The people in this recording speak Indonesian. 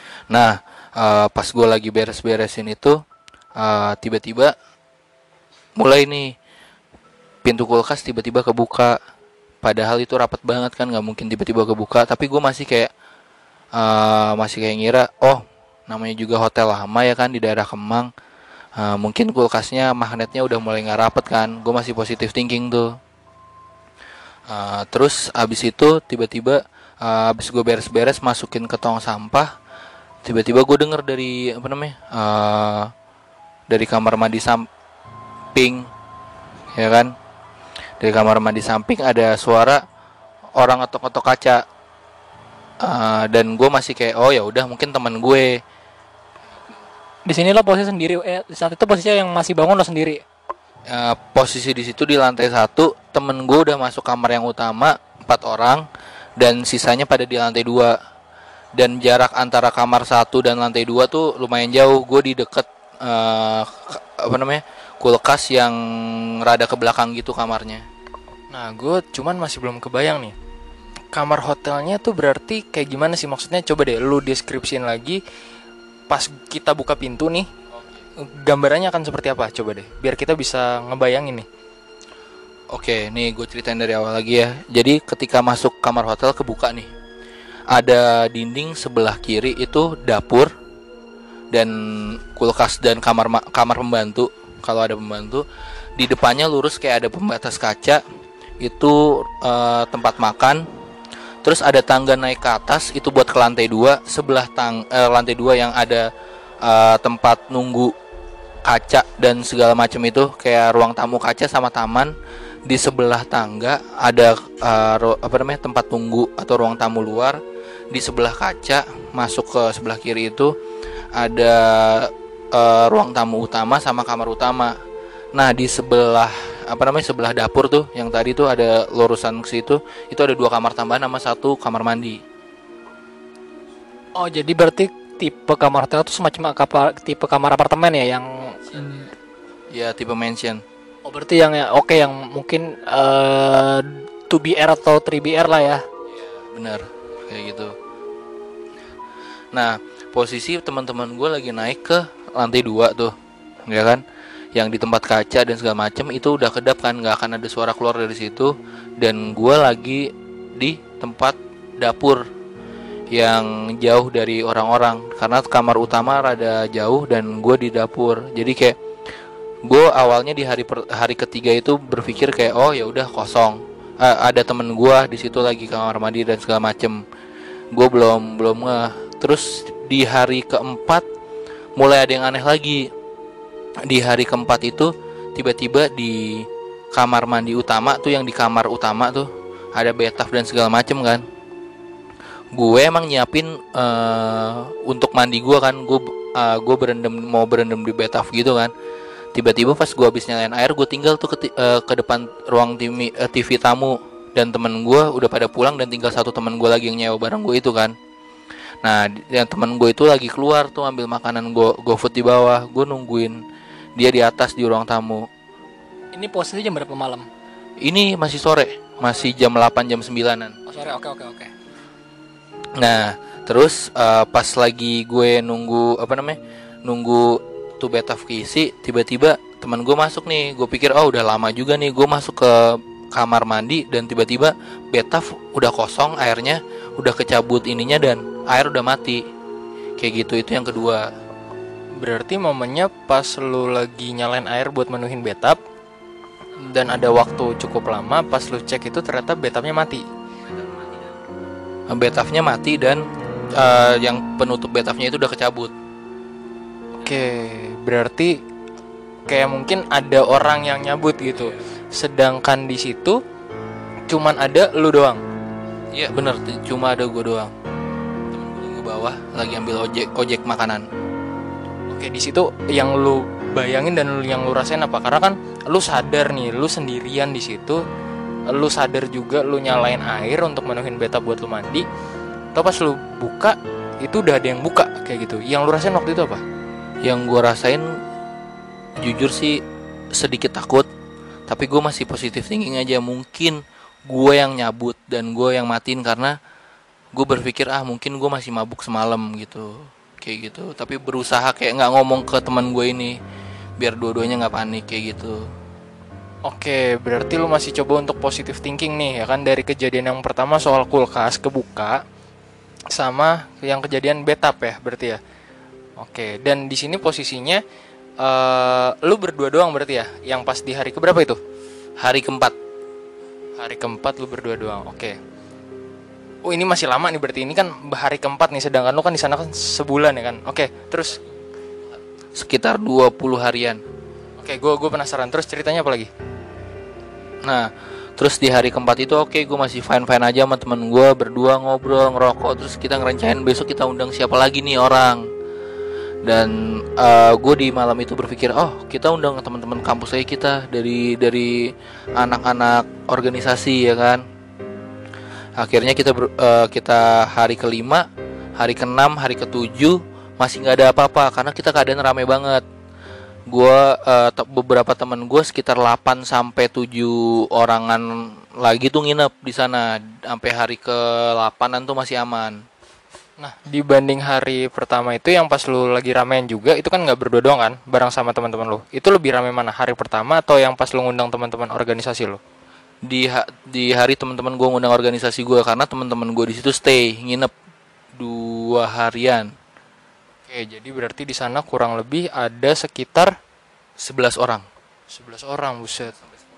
Nah eh, pas gue lagi beres-beresin itu tiba-tiba mulai nih pintu kulkas tiba-tiba kebuka. Padahal itu rapat banget kan nggak mungkin tiba-tiba kebuka. Tapi gue masih kayak eh, masih kayak ngira oh namanya juga hotel lama ya kan di daerah Kemang. Eh, mungkin kulkasnya magnetnya udah mulai nggak rapet kan. Gue masih positif thinking tuh. Eh, terus abis itu tiba-tiba eh, abis gue beres-beres masukin ke tong sampah tiba-tiba gue denger dari apa namanya eh, dari kamar mandi samping ya kan? Dari kamar mandi samping ada suara orang ngetok-ngetok kaca. Eh, dan gue masih kayak oh ya udah mungkin teman gue. Di sini lo posisi sendiri eh saat itu posisinya yang masih bangun lo sendiri? Eh, posisi di situ di lantai satu temen gue udah masuk kamar yang utama empat orang dan sisanya pada di lantai dua. Dan jarak antara kamar satu dan lantai dua tuh lumayan jauh. Gue di deket k- apa namanya kulkas yang rada ke belakang gitu kamarnya Nah, gue cuman masih belum kebayang nih. Kamar hotelnya tuh berarti kayak gimana sih maksudnya? Coba deh lu deskripsiin lagi pas kita buka pintu nih. Gambarannya akan seperti apa? Coba deh, biar kita bisa ngebayangin nih. Oke, nih gue ceritain dari awal lagi ya. Jadi ketika masuk kamar hotel kebuka nih, ada dinding sebelah kiri itu dapur dan kulkas dan kamar ma- kamar pembantu. Kalau ada pembantu, di depannya lurus kayak ada pembatas kaca. Itu eh, tempat makan. Terus ada tangga naik ke atas itu buat ke lantai dua. Sebelah tang eh, lantai dua yang ada eh, tempat nunggu kaca dan segala macam itu kayak ruang tamu kaca sama taman di sebelah tangga ada ru- apa namanya tempat tunggu atau ruang tamu luar di sebelah kaca masuk ke sebelah kiri itu ada eh, ruang tamu utama sama kamar utama. Nah di sebelah apa namanya sebelah dapur tuh yang tadi tuh ada lurusan ke situ itu ada dua kamar tambahan sama satu kamar mandi. Oh jadi berarti tipe kamar hotel itu semacam kapal tipe kamar apartemen ya yang ya tipe mansion. Oh berarti yang ya oke yang mungkin eh 2BR atau 3BR lah ya. Bener kayak gitu. Nah posisi teman-teman gue lagi naik ke lantai dua tuh ya kan? Yang di tempat kaca dan segala macem itu udah kedap kan? Nggak akan ada suara keluar dari situ. Dan gue lagi di tempat dapur yang jauh dari orang-orang. Karena kamar utama rada jauh dan gue di dapur. Jadi kayak gue awalnya di hari per- hari ketiga itu berpikir kayak oh ya udah kosong. Eh, ada temen gue di situ lagi kamar mandi dan segala macem. Gue belum belum ngeh. Terus di hari keempat mulai ada yang aneh lagi. Di hari keempat itu tiba-tiba di kamar mandi utama tuh yang di kamar utama tuh ada bathtub dan segala macem kan. Gue emang nyiapin eh, untuk mandi gue kan. Gue eh, gue berendam mau berendam di bathtub gitu kan. Tiba-tiba pas gue habis nyalain air gue tinggal tuh ke, eh, ke depan ruang TV, eh, TV tamu dan temen gue udah pada pulang dan tinggal satu temen gue lagi yang nyewa bareng gue itu kan nah yang temen gue itu lagi keluar tuh ambil makanan gue GoFood di bawah gue nungguin dia di atas di ruang tamu Ini posisi jam berapa malam? ini masih sore masih jam 8 jam 9an Oh sore, oke oke oke. Nah, terus eh, pas lagi gue nunggu apa namanya? Nunggu tuh bathtub keisi, tiba-tiba teman gue masuk nih. Gue pikir oh udah lama juga nih gue masuk ke kamar mandi dan tiba-tiba bathtub udah kosong airnya, udah kecabut ininya dan air udah mati. Kayak gitu itu yang kedua. Berarti momennya pas lu lagi nyalain air buat menuhin bathtub dan ada waktu cukup lama pas lu cek itu ternyata bathtubnya mati. Bathtubnya mati dan eh, yang penutup bathtubnya itu udah kecabut. Oke, berarti kayak mungkin ada orang yang nyabut gitu. Sedangkan di situ cuman ada lu doang. Iya bener, cuma ada gue doang. Temen gue ke bawah lagi ambil ojek ojek makanan. Oke, di situ yang lu bayangin dan lu yang lu rasain apa? Karena kan lu sadar nih, lu sendirian di situ. Lu sadar juga lu nyalain air untuk menuhin bathtub buat lu mandi. Atau pas lu buka itu udah ada yang buka kayak gitu. Yang lu rasain waktu itu apa? yang gue rasain jujur sih sedikit takut tapi gue masih positif thinking aja mungkin gue yang nyabut dan gue yang matiin karena gue berpikir ah mungkin gue masih mabuk semalam gitu. Kayak gitu. Tapi berusaha kayak nggak ngomong ke teman gue ini biar dua-duanya nggak panik kayak gitu. Oke, berarti lu masih coba untuk positive thinking nih ya kan? Dari kejadian yang pertama soal kulkas kebuka sama yang kejadian betap ya berarti ya. Oke, dan di sini posisinya eh lu berdua doang berarti ya yang pas di hari keberapa itu? hari keempat Hari keempat lu berdua doang. Oke. Oh, ini masih lama nih berarti ini kan hari keempat nih sedangkan lu kan di sana kan sebulan ya kan. Oke, terus sekitar 20 harian oke gue gue penasaran terus ceritanya apa lagi? Nah, terus di hari keempat itu oke gue masih fine fine aja sama temen gue berdua ngobrol ngerokok terus kita ngerencanain besok kita undang siapa lagi nih orang dan gue di malam itu berpikir oh kita undang teman-teman kampus aja kita dari dari anak-anak organisasi ya kan? Akhirnya kita ber- eh, kita hari kelima hari keenam hari ketujuh masih nggak ada apa-apa karena kita keadaan rame banget. Gua eh, te- beberapa temen gue sekitar 8 sampai 7 orangan lagi tuh nginep di sana. Sampai hari ke 8an tuh masih aman Nah, dibanding hari pertama itu yang pas lu lagi ramean juga, itu kan nggak berdua doang kan, bareng sama teman-teman lu. Itu lebih rame mana? Hari pertama atau yang pas lu ngundang teman-teman organisasi lu? di ha- di hari teman-teman gue ngundang organisasi gue karena teman-teman gue di situ stay nginep dua harian Oke, jadi berarti di sana kurang lebih ada sekitar 11 orang 11 orang, buset.